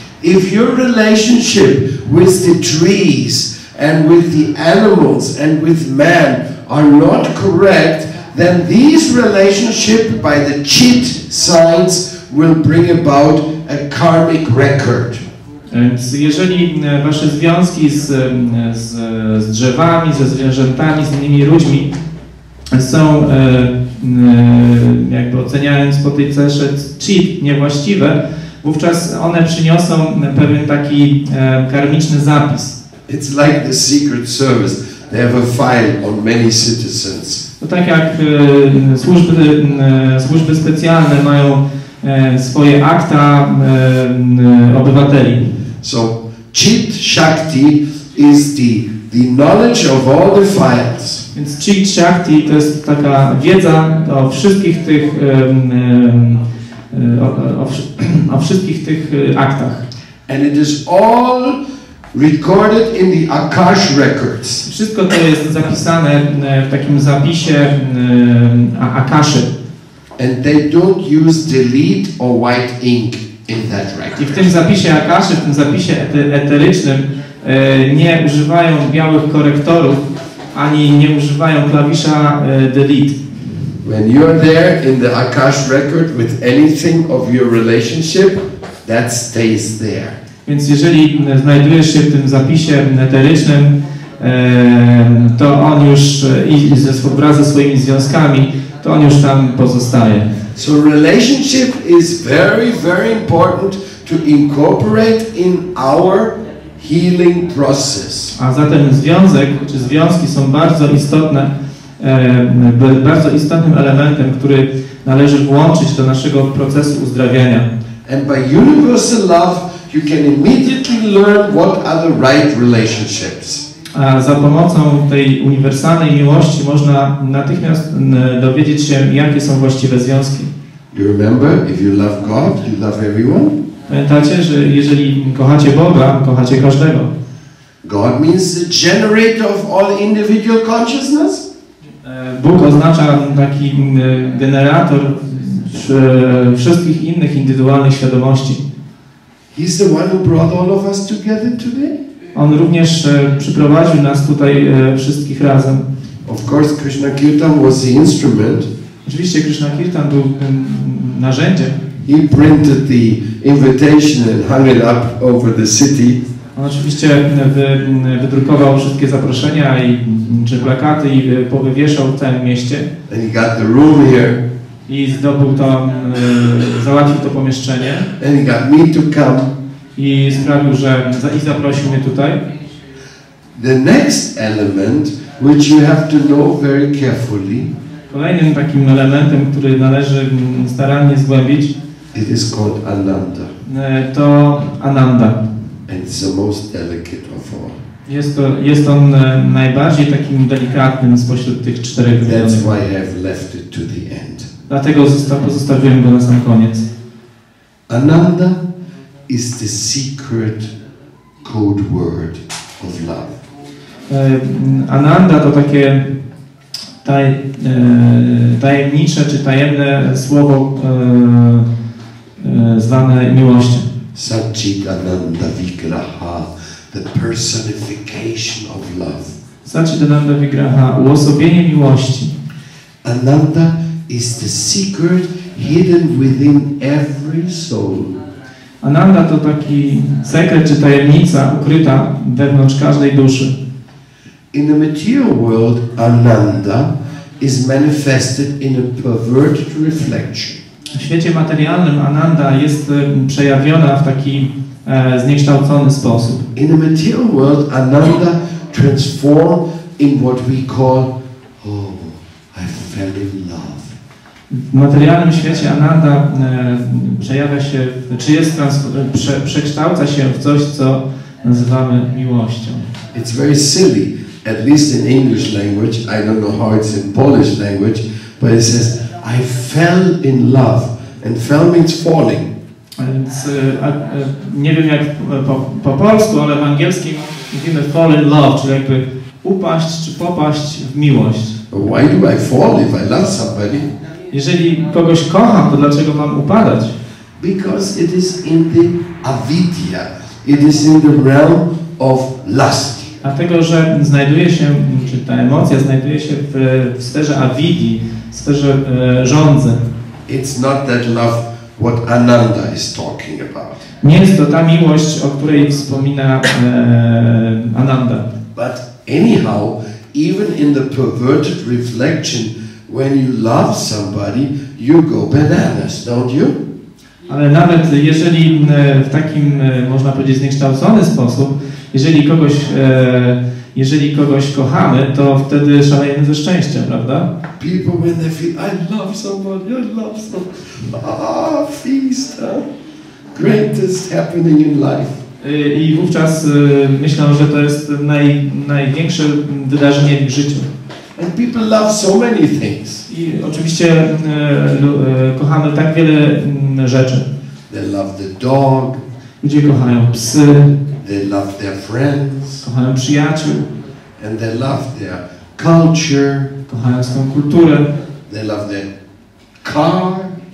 If your relationship with the trees and with the animals and with man are not correct, then these relationship by the cheat signs will bring about a karmic record. Więc jeżeli e, Wasze związki z, m, z, z drzewami, ze zwierzętami, z innymi ludźmi są, e, m, jakby oceniając po tej cesze cheat, niewłaściwe, wówczas one przyniosą pewien taki e, karmiczny zapis. It's like the Secret Service. They have a file on many citizens. To tak jak e, służby, e, służby specjalne mają e, swoje akta obywateli. So, Chit Shakti is the, the knowledge of all the files. Więc Chit Shakti to jest taka wiedza o wszystkich tych, o, o, wszy- o wszystkich tych aktach. And it is all recorded in the Akash records. Wszystko to jest zapisane e, w takim zapisie a- Akaszy. And they don't use delete or white ink in that I record. w tym zapisie Akaszy, w tym zapisie ete- eterycznym e, nie używają białych korektorów, ani nie używają klawisza e, delete. When you're there in the Akash record with anything of your relationship, that stays there. Więc jeżeli znajdujesz się w tym zapisie eterycznym, e, to on już e, i wraz ze swoimi związkami, to on już tam pozostaje. So relationship is very, very important to incorporate in our healing process. A zatem związek czy związki są bardzo istotne, e, bardzo istotnym elementem, który należy włączyć do naszego procesu uzdrawiania. And by universal love, you can immediately learn what are the right relationships. A za pomocą tej uniwersalnej miłości można natychmiast dowiedzieć się, jakie są właściwe związki. You remember, if you love God, you love everyone. Pamiętacie, że jeżeli kochacie Boga, kochacie każdego. God means the generator of all individual consciousness. E, Bóg oznacza taki m, generator wsz- wszystkich innych indywidualnych świadomości. He's the one who brought all of us together today. On również e, przyprowadził nas tutaj e, wszystkich razem. Of course, Krishna Kirtan was the instrument. Oczywiście Krishna Kirtan był tym narzędziem. He printed the invitation and hung it up over the city. On oczywiście wy, wydrukował wszystkie zaproszenia i, czy plakaty i e, powywieszał w całym mieście And he got the room here. I zdobył to, e, załatwił to pomieszczenie And he got me to come. i sprawił, że za- i zaprosił mnie tutaj. The next element, which you have to know very carefully, Kolejnym takim elementem, który należy mm, starannie zgłębić, it is called Ananda. e, to Ananda. And it's the most delicate of all. Jest, to, jest on e, najbardziej takim delikatnym spośród tych czterech That's wymienionych. why I have left it to the end. Dlatego zosta- pozostawiłem go na sam koniec. Ananda is the secret code word of love. E, Ananda to takie taj, e, tajemnicze czy tajemne słowo e, zwane miłością. Satchitananda Vigraha, the personification of love. Satchitananda Vigraha, uosobienie miłości. Ananda is the secret hidden within every soul. Ananda to taki sekret czy tajemnica ukryta wewnątrz każdej duszy. In the material world, Ananda is manifested in a perverted reflection. W świecie materialnym Ananda jest e, przejawiona w taki e, zniekształcony sposób. In the material world, Ananda transform in what we call, oh, I fell in love. W materialnym świecie Ananda e, przejawia się, czy jest trans, prze, przekształca się w coś, co nazywamy miłością. It's very silly, at least in English language, I don't know how it's in Polish language, but it says, I fell in love. And fell means falling. A Więc e, a, e, nie wiem jak po, po polsku, ale w angielskim mówimy fall in love, czyli jakby upaść czy popaść w miłość. Why do I fall if I love somebody? Jeżeli kogoś kocham, to dlaczego mam upadać? Because it is in the avidya, it is in the realm of lust. Dlatego, że znajduje się, czy ta emocja znajduje się w, w sferze awidi, w sferze e, żądzy. It's not that love what Ananda is talking about. Nie jest to ta miłość, o której wspomina e, Ananda. But anyhow, even in the perverted reflection, when you love somebody, you go bananas, don't you? Ale nawet jeżeli e, w takim, e, można powiedzieć, zniekształcony sposób, jeżeli kogoś, e, jeżeli kogoś kochamy, to wtedy szalejemy ze szczęścia, prawda? People, when they feel, I love somebody, I love somebody, ah, feast, huh? greatest happening in life. I wówczas myślę, że to jest naj, największe wydarzenie w życiu. And people love so many things. I oczywiście e, e, kochamy tak wiele mm, rzeczy. They love the dog, Ludzie kochają psy, they love their friends, kochają przyjaciół, and they love their culture, kochają swoją kulturę, they love their car.